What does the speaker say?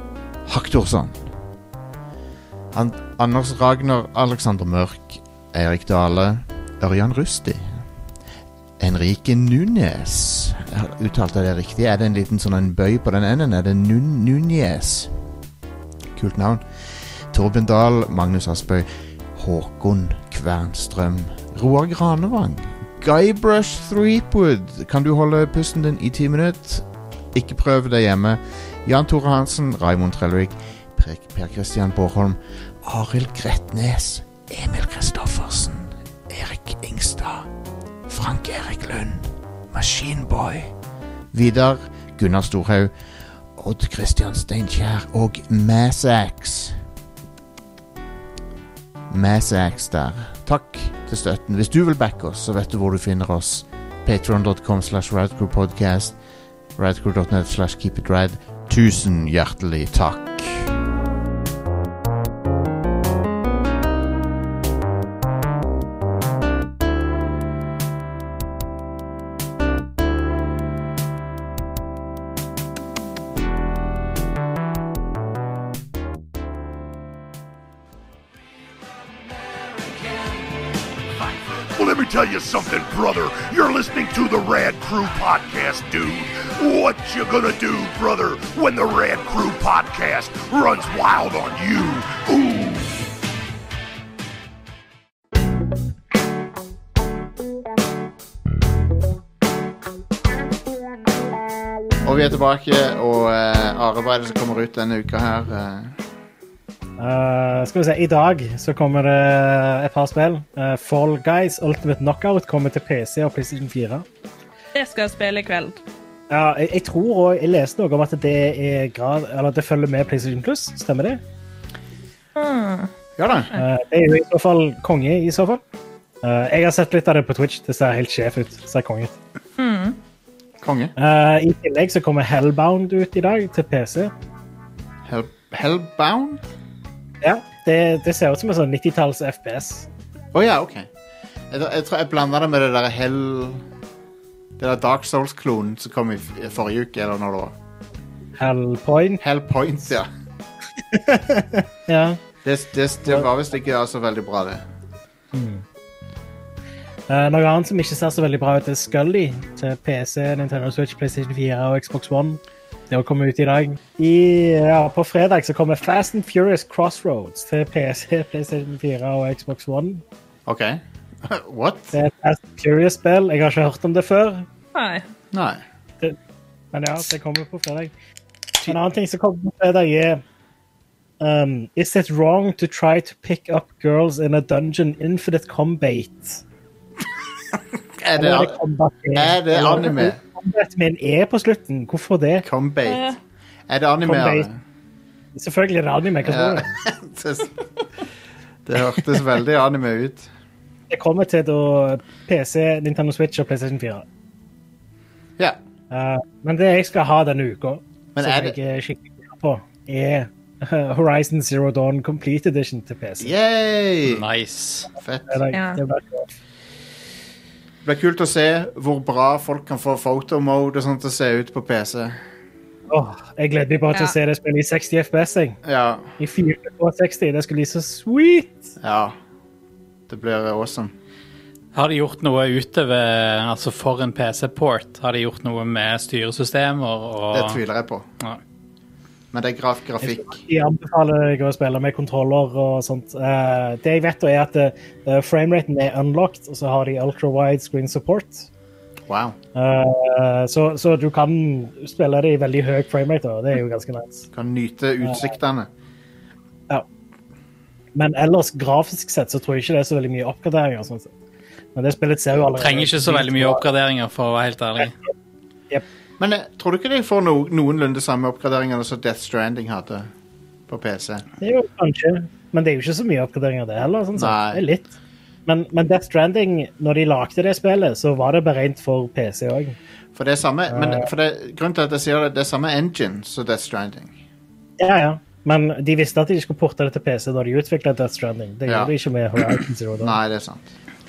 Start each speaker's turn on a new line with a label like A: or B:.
A: Haktorsson. An Anders Ragnar, Alexander Mørk, Erik Dale, Ørjan Rusti. Henrike Nunes. Uttalte jeg det riktig? Er det en liten sånn en bøy på den enden? Er det Nun Nunes? Kult navn. Torben Dahl, Magnus Aspøy, Håkon Kvernstrøm, Roar Granevang. Guybrush Threepwood. Kan du holde pusten din i ti minutter? Ikke prøv det hjemme. Jan Tore Hansen, Raimond Trellevik, Per- Per Christian Bårholm, Arild Gretnes, Emil Kristoffersen, Erik Ingstad, Frank Erik Lund, Maskinboy, Vidar Gunnar Storhaug, Odd Christian Steinkjer og Massax. Massax der. Takk til støtten. Hvis du vil backe oss, så vet du hvor du finner oss. Patron.com slash radcrewpodcast. Radcrew.net slash keepitrad. Tusen hjertelig takk.
B: Well, let me tell you something, brother. You're listening to the Rad Crew podcast, dude. What you gonna do, brother, when the Rad Crew podcast runs wild on you? Ooh.
A: Og vi er tilbake, og eh, arbeidet som kommer ut denne uka her eh,
C: Eh, skal vi se, I dag så kommer det et par spill. Eh, Fall Guys Ultimate Knockout kommer til PC og PlayStation 4.
D: Det skal jeg spille i kveld.
C: Ja, jeg, jeg tror og jeg leste noe om at det, er grad, eller det følger med PlayStation Plus. Stemmer det?
D: Hmm.
A: Ja da.
C: Eh, det er jo i så fall konge, i så fall. Eh, jeg har sett litt av det på Twitch. Det ser helt sjef ut. Det ser konge ut.
A: Konge.
C: Eh, I tillegg så kommer Hellbound ut i dag til PC.
A: Hell, hellbound?
C: Ja, Det, det ser ut som en sånn 90-talls FPS.
A: Å ja, OK. Jeg, jeg tror jeg blanda det med det der Hell Det der Dark Souls-klonen som kom i, f- i forrige uke, eller når det var.
C: Hellpoint.
A: Hell Points, ja.
C: Ja.
A: Det, det, det var visst ikke så veldig bra, det.
C: Eh, noe annet som ikke ser så veldig bra ut, er Scully til PC, Nintendo Switch, PlayStation 4 og Xbox One. Det har kommet ut i dag. I, ja, på fredag så kommer Fast and Furious Crossroads til PC, PlayStation 4 og Xbox One.
A: OK. What?
C: Det er et Fast and Furious-spill. Jeg har ikke hørt om det før,
D: Nei.
A: Nei.
C: men ja, det kommer på fredag. En annen ting som kommer på fredag, er um, Is it wrong to try to pick up girls in a dungeon infinite combat?
A: Er det,
C: Eller er det combat?
A: er det anime?
C: Combat med en E på slutten. Hvorfor det?
D: Ja.
A: Combate? Er det anime?
C: Combate.
A: Arne?
C: Selvfølgelig er det anime. Hva tror
A: Ja.
C: du?
A: det, det hørtes veldig anime ut.
C: Det kommer til da PC, Nintendo Switch og PlayStation 4.
A: Ja.
C: Eh, men det jeg skal ha denne uka,
A: Men
C: som
A: er det-
C: jeg er skikkelig glad på, er Horizon Zero Dawn Complete Edition til PC.
A: Yay!
E: Nice.
A: Fett.
C: Det,
D: Ja.
C: det blir kult.
A: Det blir kult å se hvor bra folk kan få photomode og sånt til å se ut på PC.
C: Åh, jeg gleder meg bare til
D: Ja.
C: å se det spille i 60 FPS. jeg.
A: Ja.
C: I 460. Det skulle bli så sweet!
A: ja. Det blir awesome.
E: Har de gjort noe utover altså for en PC-port? Har de gjort noe med styresystemer og
A: Det tviler jeg på.
E: Ja.
A: Men det er graf grafikk.
C: Jeg anbefaler deg å spille med kontroller og sånt. Eh, det jeg vet, da, er at eh, frameraten er unlocked, og så har de ultra-wide screen support.
A: Wow.
C: Eh, så, så du kan spille det i veldig høy framerate, da, og det er jo ganske nice.
A: Kan nyte utsiktene.
C: Ja. Men ellers, grafisk sett, så tror jeg ikke det er så veldig mye oppgraderinger. Sånn sett. Men det spillet ser jo allerede
E: Trenger ikke så veldig mye oppgraderinger, for å være helt ærlig.
A: Men eh, tror du ikke de får no noenlunde samme oppgraderingene som Death Stranding hadde på PC?
C: Det er jo kanskje, men det er jo ikke så mye oppgraderinger det heller. Sånn sett.
A: Nei.
C: Det er litt. Men, men Death Stranding, når de lagde det spillet, så var det beregnet for PC òg.
A: For det er samme men for det, Grunnen til at jeg sier det, det er samme engine som Death Stranding.
C: Ja, ja. Men de visste at de skulle porte det til PC da de utvikla Death Stranding. Det
A: Ja.
C: gjorde de ikke med Horizon Zero Dawn.
A: Nei, det er sant.